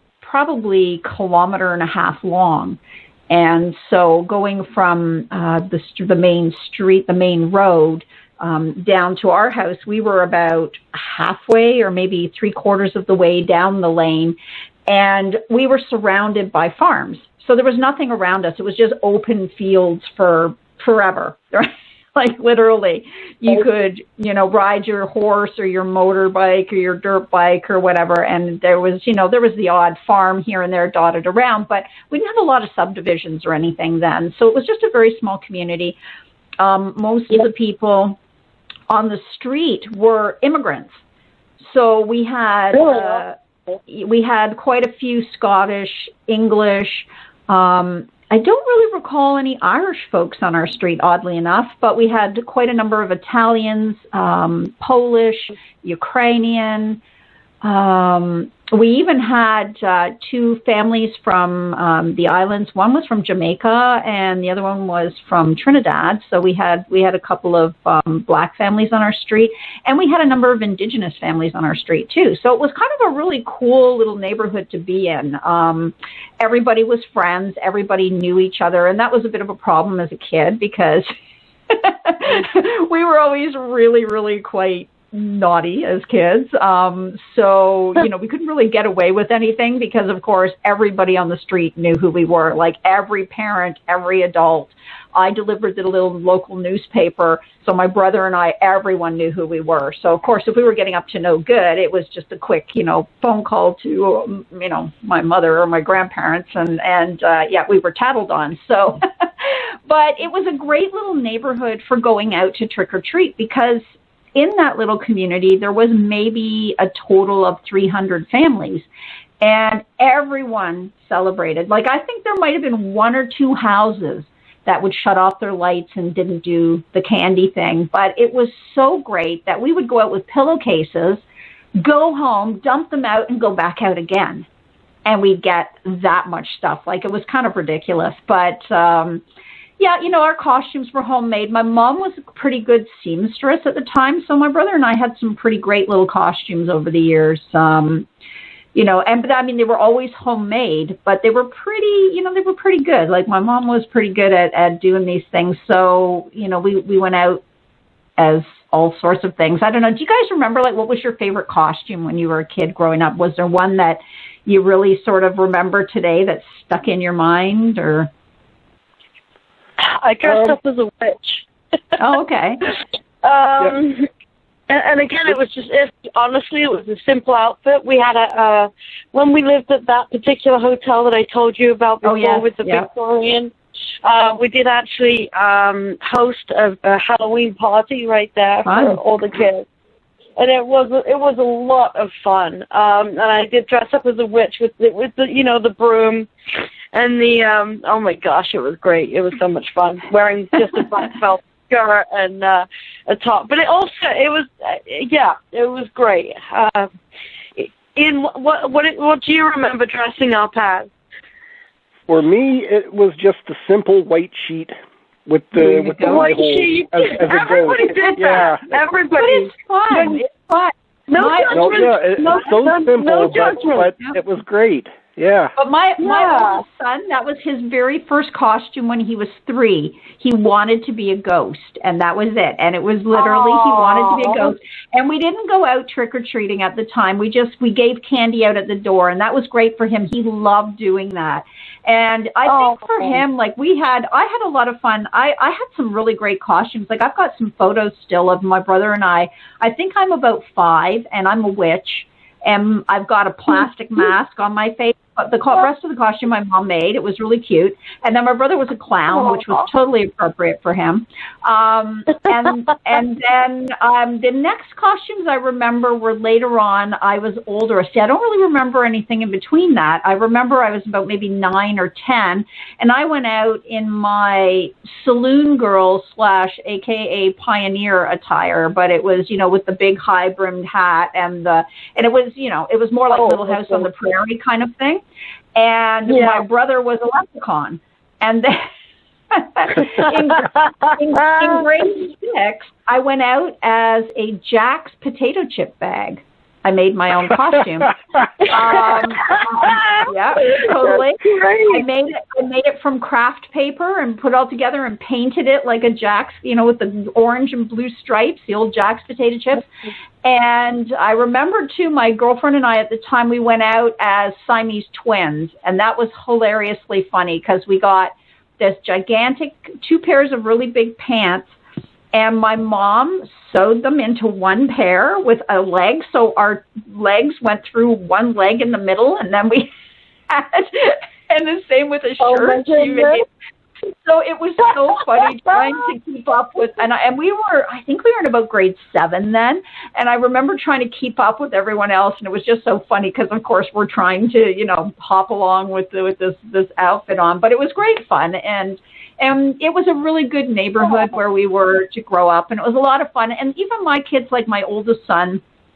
probably kilometer and a half long. And so going from uh, the the main street, the main road, um, down to our house, we were about halfway or maybe three quarters of the way down the lane, and we were surrounded by farms. So there was nothing around us. It was just open fields for forever. like literally, you could, you know, ride your horse or your motorbike or your dirt bike or whatever. And there was, you know, there was the odd farm here and there dotted around, but we didn't have a lot of subdivisions or anything then. So it was just a very small community. Um, most of the people on the street were immigrants. So we had uh, we had quite a few Scottish, English. Um, I don't really recall any Irish folks on our street, oddly enough, but we had quite a number of Italians, um, Polish, Ukrainian. Um, we even had uh, two families from um, the islands. One was from Jamaica, and the other one was from Trinidad. So we had we had a couple of um, black families on our street, and we had a number of indigenous families on our street too. So it was kind of a really cool little neighborhood to be in. Um, everybody was friends. Everybody knew each other, and that was a bit of a problem as a kid because we were always really, really quite naughty as kids. Um, so, you know, we couldn't really get away with anything because, of course, everybody on the street knew who we were. Like every parent, every adult. I delivered the little local newspaper, so my brother and I, everyone knew who we were. So, of course, if we were getting up to no good, it was just a quick, you know, phone call to, um, you know, my mother or my grandparents, and and uh, yeah, we were tattled on. So, but it was a great little neighborhood for going out to trick or treat because in that little community, there was maybe a total of 300 families. And everyone celebrated. Like, I think there might have been one or two houses that would shut off their lights and didn't do the candy thing. But it was so great that we would go out with pillowcases, go home, dump them out, and go back out again. And we'd get that much stuff. Like, it was kind of ridiculous. But, um, yeah, you know, our costumes were homemade. My mom was a pretty good seamstress at the time, so my brother and I had some pretty great little costumes over the years. Um, you know, and but I mean they were always homemade, but they were pretty, you know, they were pretty good. Like my mom was pretty good at at doing these things. So, you know, we we went out as all sorts of things. I don't know. Do you guys remember like what was your favorite costume when you were a kid growing up? Was there one that you really sort of remember today that stuck in your mind or I dressed Um, up as a witch. Oh, okay. Um, and, and again, it was just it, honestly, it was a simple outfit. We had a uh, when we lived at that particular hotel that I told you about Oh, before yes, with the. Victorian. Uh, we did actually um, host a, a Halloween party right there Fun. for all the kids, and it was it was a lot of fun. Um, and I did dress up as a witch with the, with the you know the broom and the um oh my gosh, it was great. It was so much fun wearing just a black felt skirt and uh, a top. But it also it was uh, yeah, it was great. Uh, in what what what do you remember dressing up as? For me, it was just a simple white sheet with the with go. the White label sheet. as, as a Everybody ghost. did yeah. that. But Everybody. it's fun. It's fun. No My- No, judgment. yeah, it, no, it's so no, simple, no but, but it was great. Yeah. But my my oldest son, that was his very first costume when he was three. He wanted to be a ghost, and that was it. And it was literally he wanted to be a ghost. And we didn't go out trick or treating at the time. We just we gave candy out at the door, and that was great for him. He loved doing that. And I think for Aw. him, like we had, I had a lot of fun. I I had some really great costumes. Like I've got some photos still of my brother and I. I think I'm about five, and I'm a witch and I've got a plastic mask on my face. But the co- rest of the costume my mom made, it was really cute. And then my brother was a clown, which was totally appropriate for him. Um, and and then um, the next costumes I remember were later on. I was older. See, I don't really remember anything in between that. I remember I was about maybe nine or ten, and I went out in my saloon girl slash AKA pioneer attire, but it was you know with the big high brimmed hat and the and it was you know it was more like Oh, Little House on the. Prairie kind of thing. And Yeah. my brother was a leprechaun, and then. in, in, in grade six, I went out as a Jack's potato chip bag. I made my own costume. um, yeah, totally. I made it. I made it from craft paper and put it all together and painted it like a Jack's, you know, with the orange and blue stripes, the old Jack's potato chips. And I remember too, my girlfriend and I at the time we went out as Siamese twins, and that was hilariously funny because we got this gigantic two pairs of really big pants and my mom sewed them into one pair with a leg. So our legs went through one leg in the middle and then we had and the same with a Oh, my shirt she goodness. so it was so funny trying to keep up with and I, and we were I think we were in about grade 7 then and I remember trying to keep up with everyone else and it was just so funny because of course we're trying to you know hop along with the, with this this outfit on. But it was great fun and and it was a really good neighborhood where we were to grow up and it was a lot of fun and even my kids like my oldest son